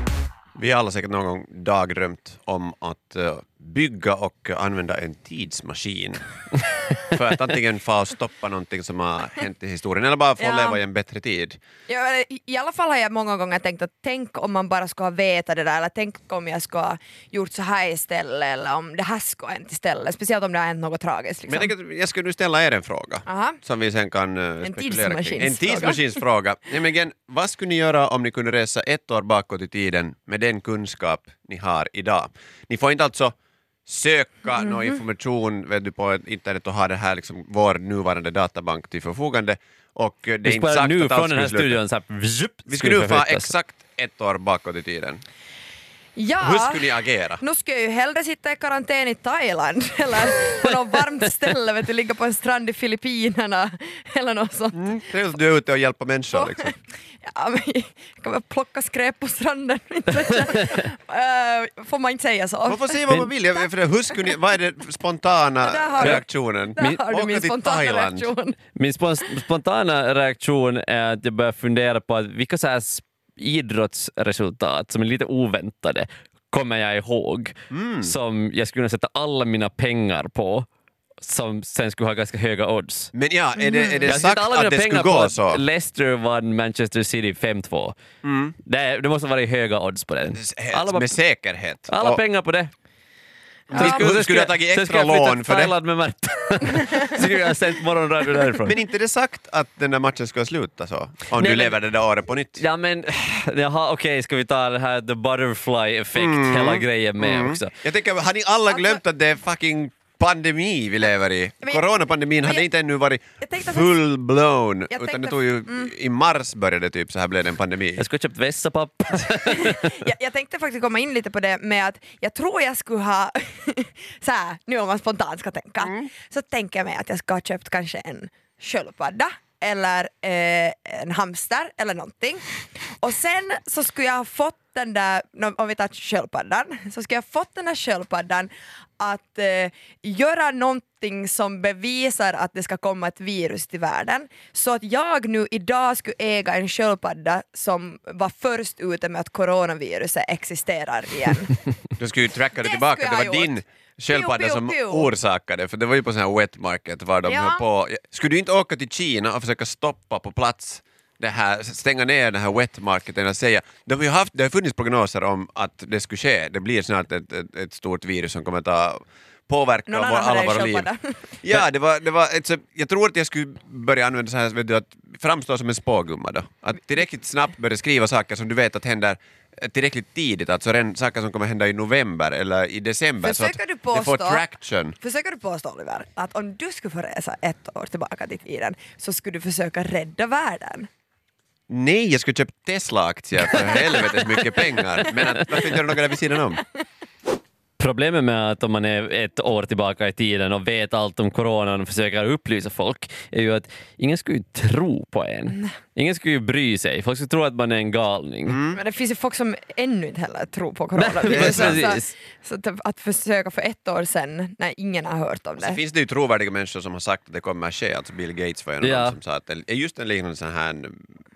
Vi har alla säkert någon gång dagdrömt om att eh, bygga och använda en tidsmaskin. för att antingen få och stoppa någonting som har hänt i historien eller bara få Ja. leva i en bättre tid. Ja, I i alla fall har jag många gånger tänkt att tänk om man bara skulle ha vetat det där eller tänk om jag skulle ha gjort så här istället eller om det här skulle ha hänt istället. Speciellt om det har hänt något tragiskt. Men Liksom. jag, tänker att jag skulle nu ställa er en fråga Aha. som vi sen kan eh, spekulera kring. En tidsmaskinsfråga. tidsmaskinsfråga. Nämligen, vad skulle ni göra om ni kunde resa ett år bakåt i tiden med den kunskap ni har idag? Ni får inte alltså söka Mhm. någon information vet du, på internet och ha det här liksom, vår nuvarande databank till förfogande. Och eh, det Vi är inte spelar sagt nu att allt från den här skulle sluta. studion så här, vjup, Vi skulle nu få ha förflyttas. exakt ett år bakåt i tiden. Ja. Hur skulle ni agera? Nu skulle jag ju hellre sitta i karantän i Thailand eller på något varmt ställe, vet du, ligga på en strand i Filippinerna eller något sånt. Trevligt att du är ute och hjälper människor. Mm, Liksom. Ja, men, jag kan väl plocka skräp på stranden. inte vet jag. Eh, får man inte säga så? Man får säga vad man vill. Jag, för hur skulle ni, vad är den spontana Där har du- reaktionen? Där har du Åka min till spontana Thailand. reaktion. Min spon- spontana reaktion är att jag börjar fundera på att vilka så här s- idrottsresultat som är lite oväntade kommer jag ihåg Mm. som jag skulle kunna sätta alla mina pengar på som sen skulle ha ganska höga odds. Men ja, är det, är det Jag har sett sagt alla mina att det skulle pengar på gå att så? Mm. Leicester vann Manchester City 5-2. Det, det måste vara höga odds på den. Alla, bara- Med säkerhet. alla Och- pengar på det. Ja. Skulle- skulle jag ha tagit sen extra ska jag flytta lån till för det? Thailand med Märta. så skulle jag ha sänt morgonradio därifrån. Men inte det sagt att den där matchen ska sluta så? Om du men- lever det där året på nytt? Ja men, jaha okej, ska vi ta det här the butterfly effect, Mm. hela grejen med också. Jag tänker, har ni alla glömt att det är fucking pandemi vi lever i? Alltså- Men- Coronapandemin men hade jag- inte ännu varit jag tänkte faktiskt- full-blown, Jag utan det tänkte- mm. tog ju i mars började typ så här blev det en pandemi. Jag skulle ha köpt Vessapapp. jag, jag tänkte faktiskt komma in lite på det med att jag tror jag skulle ha, så här, nu om man spontant ska tänka, så tänker jag mig att jag ska ha köpt kanske en sköldpadda eller eh, en hamster eller någonting. Och sen så skulle jag ha fått den där, nå- om vi tar sköldpaddan, så skulle jag ha fått den där sköldpaddan att eh, göra någonting som bevisar att det ska komma ett virus till världen. Så att jag nu idag skulle äga en sköldpadda som var först ute med att coronaviruset existerar igen. Du skulle ju tracka det Det tillbaka, skulle det jag var ha din gjort. sköldpadda Pew, som pew, pew. orsakade, för det var ju på sån här wet market var de Ja. höll på. Skulle du inte åka till Kina och försöka stoppa på plats det här, stänga ner den här wet marketen och säga, de har ju haft, det har funnits prognoser om att det skulle ske, det blir snart ett, ett, ett stort virus som kommer ta påverka Någon vår, annan alla hade en våra liv. sköldpadda. Ja, det var, det var ett, så, jag tror att jag skulle börja använda så här, vet du, att framstå som en spågumma då. Att tillräckligt snabbt börja skriva saker som du vet att händer eh, tillräckligt tidigt, alltså redan saker som kommer hända i november eller i december så Försöker att du det får påstå- traction. Försöker du påstå Oliver, att om du skulle få resa ett år tillbaka i tiden så skulle du försöka rädda världen? Nej, jag skulle köpa Tesla-aktier för helvetes mycket pengar. Men att, varför inte göra något där vid sidan om? Problemet med att om man är ett år tillbaka i tiden och vet allt om coronan och försöker upplysa folk är ju att ingen skulle ju tro på en. Ingen skulle ju bry sig. Folk skulle tro att man är en galning. Mm. Men det finns ju folk som ännu inte heller tror på coronaviruset. precis. så så att, att försöka för ett år sedan när ingen har hört om Sen det. finns det ju trovärdiga människor som har sagt att det kommer att ske, alltså Bill Gates var en av Ja. dem som sa att det- just en liknande sån här